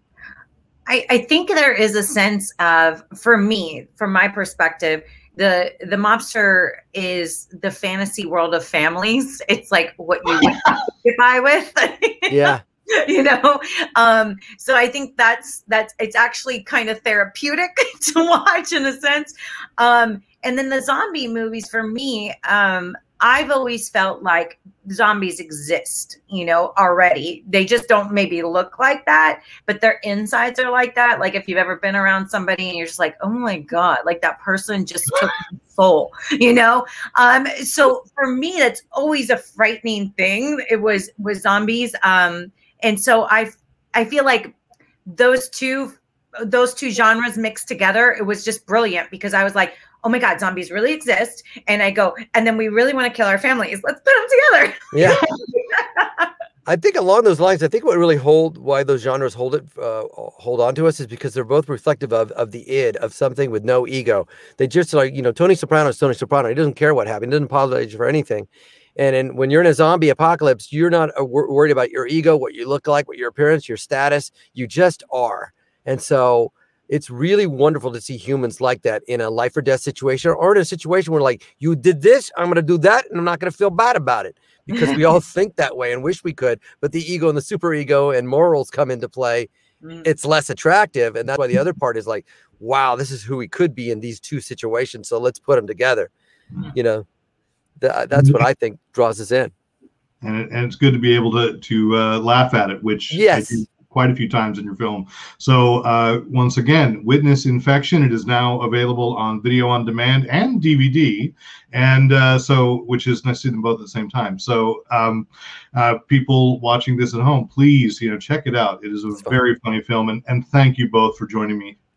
I, I think there is a sense of, for me, from my perspective, the the mobster is the fantasy world of families. It's like what you by with. yeah. you know um so i think that's that's it's actually kind of therapeutic to watch in a sense um and then the zombie movies for me um i've always felt like zombies exist you know already. They just don't maybe look like that but their insides are like that. Like if you've ever been around somebody and you're just like oh my god like that person just took soul you know? Um so for me that's always a frightening thing. It was was zombies um and so I I feel like those two those two genres mixed together, it was just brilliant because I was like, oh my God, zombies really exist. And I go, and then we really want to kill our families. Let's put them together. Yeah. I think along those lines, I think what really hold why those genres hold it uh, hold on to us is because they're both reflective of of the id of something with no ego. They just like you know Tony Soprano is Tony Soprano. He doesn't care what happened. He doesn't apologize for anything. And in, when you're in a zombie apocalypse, you're not uh, worried about your ego, what you look like, what your appearance, your status. You just are. And so it's really wonderful to see humans like that in a life or death situation or in a situation where, like, you did this, I'm going to do that, and I'm not going to feel bad about it because we all think that way and wish we could. But the ego and the super ego and morals come into play. Mm. It's less attractive. And that's why the other part is like, wow, this is who we could be in these two situations. So let's put them together. Mm. You know, Th- that's what I think draws us in. and, it, and it's good to be able to to uh, laugh at it, which Yes. I do quite a few times in your film. So uh, once again, Witness Infection. It is now available on video on demand and DVD, and uh, so which is nice to see them both at the same time. So um, uh, people watching this at home, please you know check it out. It is a fun. very funny film, and and thank you both for joining me.